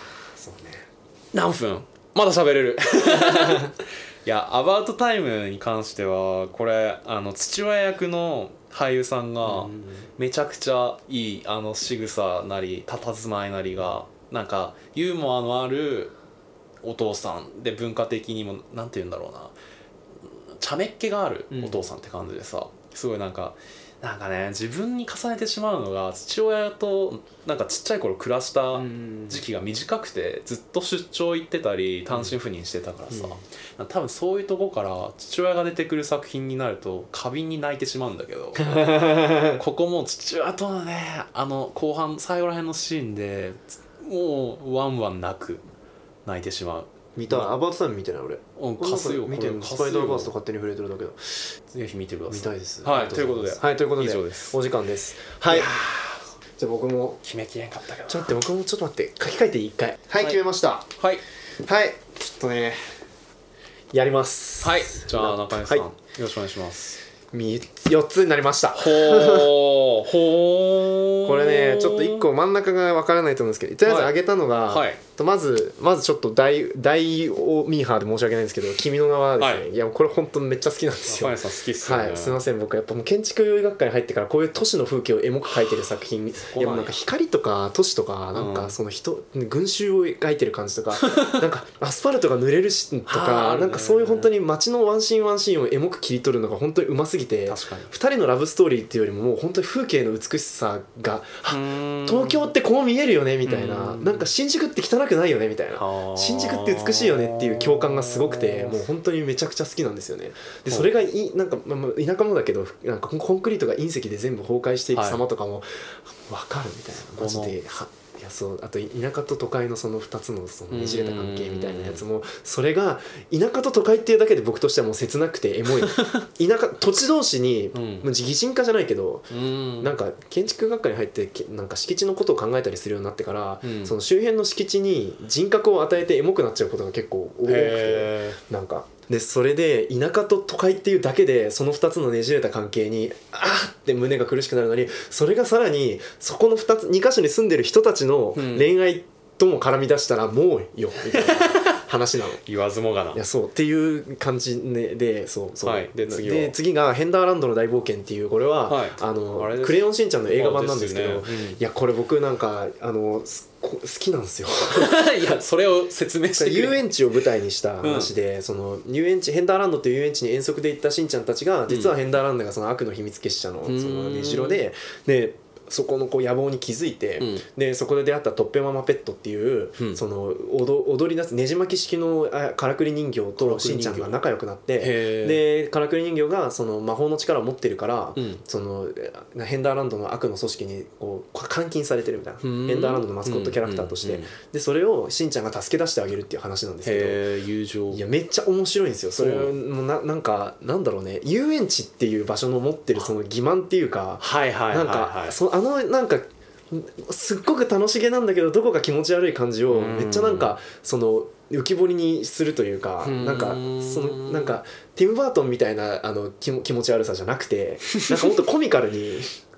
そうね何分まだ喋れる いや「アバウトタイム」に関してはこれあの父親役の俳優さんが、めちゃくちゃいいあの仕草なり佇まいなりがなんかユーモアのあるお父さんで文化的にもなんて言うんだろうな茶目っ気があるお父さんって感じでさ、すごいなんかなんかね自分に重ねてしまうのが父親となんかちっちゃい頃暮らした時期が短くてずっと出張行ってたり単身赴任してたからさ、多分そういうとこから父親が出てくる作品になると過敏に泣いてしまうんだけどここも父親とのねあの後半最後ら辺のシーンでもうワンワン泣く泣いてしまう。見たいアバウトタイム見てない俺うん貸すよ見てるのこれ貸スすよパイダーバースと勝手に触れてるだけだぜひ見てください見たいですはいということではいということで以上ですお時間ですはいじゃあ僕も決めきれんかったけどちょっと待って僕もちょっと待って書き換えていい一回はい決めましたはいはいちょっとねやりますはいじゃあ中西さん、はよろしくお願いしますみ四つになりましたほーほーこれねちょっと一個真ん中がわからないと思うんですけどとりあえずはい上げたのが、はいとまずまずちょっと大大をミーハーで申し訳ないんですけど「君の名は」ですね、はいい、やこれ本当めっちゃ好きなんですよパン屋さん好きっすよね、はい、すみません僕やっぱもう建築学科に入ってからこういう都市の風景をエモく描いてる作品いこなんややもうなんか光とか都市とかなんうかんその人、群衆を描いてる感じ とかなんかアスファルトが濡れるしとはああか、るねなんかそういう本当に街のワンシーンワンシーンをエモく切り取るのが本当にうますぎて確かに2人のラブストーリーっていうよりももう本当に風景の美しさがあ東京ってこう見えるよねみたいなうんなんか新宿って汚くないよねみたいな新宿って美しいよねっていう共感がすごくてもう本当にめちゃくちゃ好きなんですよねでそれがいなんか、まあまあ、田舎もだけどなんかコンクリートが隕石で全部崩壊していくはい様とかも、わ分かるみたいなマそこのジではいやそうあと田舎と都会のその2つのそのねじれた関係みたいなやつもそれが田舎と都会っていうだけで僕としてはもう切なくてエモい 田舎土地同士に、うんもう擬人化じゃないけどうんなんか建築学科に入ってけなんか敷地のことを考えたりするようになってから、うんその周辺の敷地に人格を与えてエモくなっちゃうことが結構多くてへなんかでそれで田舎と都会っていうだけでその2つのねじれた関係にあーって胸が苦しくなるのにそれがさらにそこの 2, つ2箇所に住んでる人たちのうん恋愛とも絡み出したらもうよみたいな話なの。ー言わずもがないやそうっていう感じ、ね、でそうそう、はいで次はが「ヘンダーランドの大冒険」っていうこれは、はいあのあれですクレヨンしんちゃん」の映画版なんですけどあですよねうんいやこれ僕なんかあのすこ好きなんですよいやそれを説明してくれ遊園地を舞台にした話で、その遊園地ヘンダーランドっていう遊園地に遠足で行ったしんちゃんたちが実はヘンダーランドがその悪の秘密結社のそんの根城ででそこのこう野望に気づいて、うんでそこで出会ったトッペママペットっていう、うんその踊踊り出すねじ巻き式のあからくり人形とくりし人形んちゃんが仲良くなっへてでからくり人形がその魔法の力を持ってるから、うんそのえヘンダーランドの悪の組織にこう監禁されてるみたいな、うんヘンダーランドのマスコットキャラクターとして、うんうんうんでそれをしんちゃんが助け出してあげるっていう話なんですけど。へえ友情いやめっちゃ面白いんですよそれそうもななんかなんだろうね遊園地っていう場所の持ってるその欺瞞っていうかはいはいはないんかはいそあのなんかすっごく楽しげなんだけどどこか気持ち悪い感じをうんめっちゃなんかその浮き彫りにするというかうんなんかそのなんかティム・バートンみたいなあの気も気持ち悪さじゃな くてなんかもっとコミカルに